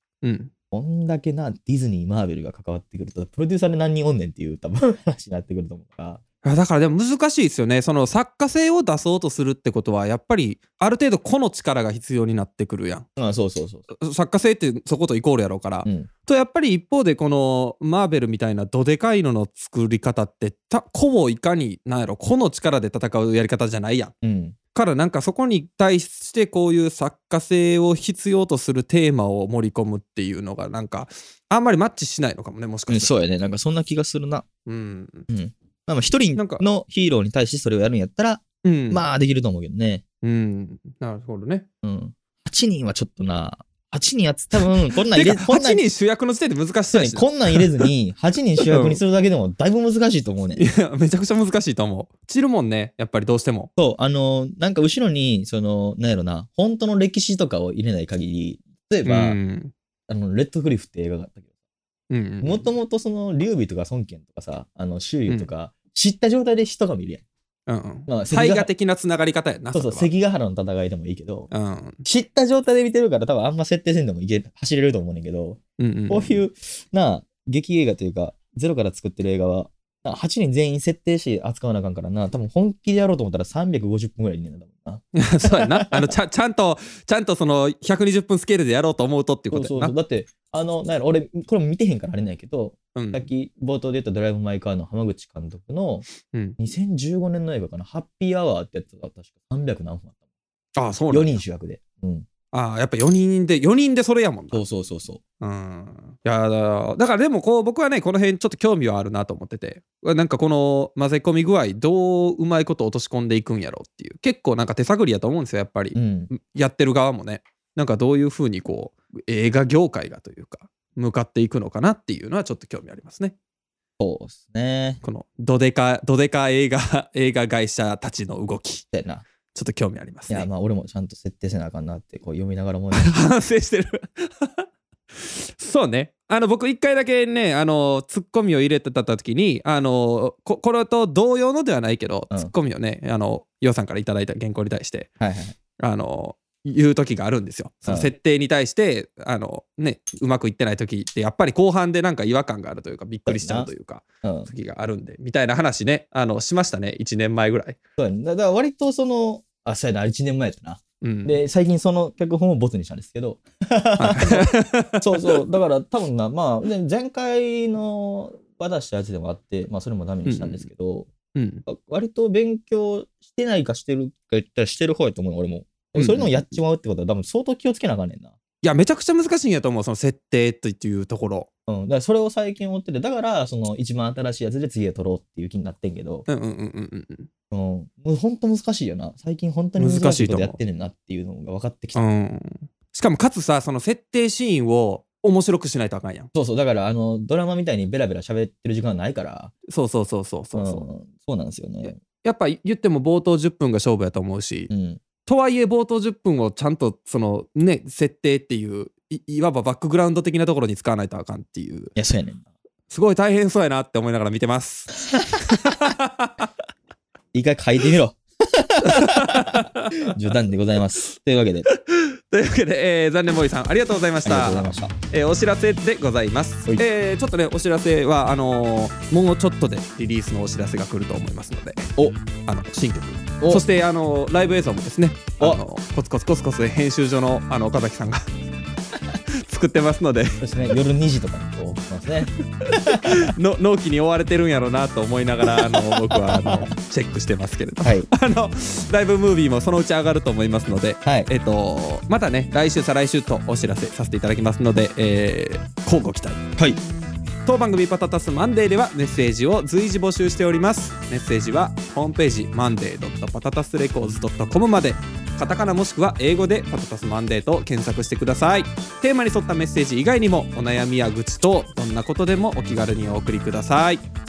うんこんだけな、ディズニー、マーベルが関わってくると、プロデューサーで何人おんねんっていう、多分話になってくると思うから。いやだからでも難しいですよねその作家性を出そうとするってことはやっぱりある程度個の力が必要になってくるやん。まあ、そうそうそうそ作家性ってそことイコールやろうから、う。うん。とやっぱり一方でこのマーベルみたいなどでかいのの作り方ってた個をいかになんやろ個の力で戦うやり方じゃないやん。うん。からなんかそこに対してこういう作家性を必要とするテーマを盛り込むっていうのがなんかあんまりマッチしないのかもねもしかしたら。そうやね。なんかそんな気がするな。うんまあまあ、一人なんかのヒーローに対してそれをやるんやったら、うん、あ、まあできると思うけどね。うん、なるほどね。うん。8人はちょっとな、8人やつ、多分こんなんて入かれ、こんなん8人主役の時点で難しいしなこんなん入れずに、8人主役にするだけでもだいぶ難しいと思うねんい。やめちゃくちゃ難しいと思う。散るもんねやっぱりどうしても。そう、あの、なんか後ろに、その、なんやろな、本当の歴史とかを入れない限り、例えうば、んあの、レッドクリフって映画があったけど、うんうんもともとその、劉備とか孫権とかさ、あの、周囲とか、知った状態で人が見るやん。うんうんまあ関ヶ絵画的なつながり方やな。そうそう、それは関ヶ原の戦いでもいいけど、うん知った状態で見てるから多分あんま設定せんでもいけ、走れると思うねんけど、うんうん、こういう、なあ、劇映画というか、ゼロから作ってる映画は、なあ8人全員設定して扱わなあかんからな、多分本気でやろうと思ったら350分ぐらいになるんだもんな。な。 そうやなあのちゃちゃんとちゃんとその120分スケールでやろうと思うとっていうこそうとそうやそう。なだって、あの、なんやろ、俺、これも見てへんからあれなんやけど、うんさっき冒頭で言ったドライブ・マイ・カーの浜口監督のうん2015年の映画かな、ハッピーアワーってやつが確か300何本あっああそうたなの。4んだ人主役で。うん。ああやっぱ4人で4人でそれやもんなそうそうそうそうう。んいやだだからでもこう僕はねこの辺ちょっと興味はあるなと思っててなんかこの混ぜ込み具合どううまいこと落とし込んでいくんやろっていう結構なんか手探りやと思うんですよやっぱり、うん。やってる側もねなんかどういうふうにこう映画業界がというか向かっていくのかなっていうのはちょっと興味ありますねそうっすね。このドデカドデカ映画 映画会社たちの動きだよな。ちょっと興味ありまいすや、ねまあ俺もちゃんと設定せなあかんなって、こう読みながら思い反省してる そうねあの僕一回だけねあのツッコミを入れてた時にあのここれと同様のではないけど、うんツッコミをねあのヨウさんからいただいた原稿に対してはいはい。あの言う時があるんですよそのはい設定に対して、あのねうまくいってない時ってやっぱり後半でなんか違和感があるというかびっくりしちゃうというかうん。時があるんでみたいな話ねあのしましたね1年前ぐらい、そうやねだだから割とその、あ、そうやな、1年前やったな。うん、で、最近その脚本をボツにしたんですけ ど、はいそうそう、だから多分な、まあ、で前回の話したやつでもあって、まあそれもダメにしたんですけど、 うん割と勉強してないかしてるか言ったらしてる方やと思うの俺も。うんそれでもやっちまうってことは多分相当気をつけなあかんねんな。いやめちゃくちゃ難しいんやと思うその設定というところうん、だからそれを最近思ってて、だからその一番新しいやつで次へ取ろうっていう気になってんけど、うんうんうんうんうんうん、もう本当難しいよな。最近本当に難難ししいいことと思うやってんねんなっていうのが分かってきた。うんしかもかつさその設定シーンを面白くしないとあかんやんそうそう、だからあのドラマみたいにベラベラ喋ってる時間はないから、そうそうそうそうそうそう、うんそうなんですよね。やっぱ言っても冒頭10分が勝負やと思うし、うん、とはいえ冒頭10分をちゃんとそのね設定っていういいわばバックグラウンド的なところに使わないとあかんっていういや、そうやねんな。すごい大変そうやなって思いながら見てます 一回書いて みろ。 冗談でございます。というわけで、ありというわけで、えー残念ボーイさんありがとうございましがとたうございました。えーお知らせでございます、はいえーちょっとねお知らせはあのーもうちょっとでリリースのお知らせが来ると思いますのでおあの新曲おそしてあのーライブ映像もですねあおのコツコツコツコツ編集所のあの岡崎さんが 作ってますのでそうですね、夜2時とかにこう来ますね。の納期に追われてるんやろうなと思いながらあの 僕はあのチェックしてますけれどはい。あのライブムービーもそのうち上がると思いますので、はい。えっと、またね来週再来週とお知らせさせていただきますので、えー、交互期待はい。当番組「パタタスマンデー」ではメッセージを随時募集しておりますメッセージはホームページ monday.patatasrecords.com までカタカナもしくは英語で「パタタスマンデー」と検索してくださいテーマに沿ったメッセージ以外にもお悩みや愚痴等どんなことでもお気軽にお送りください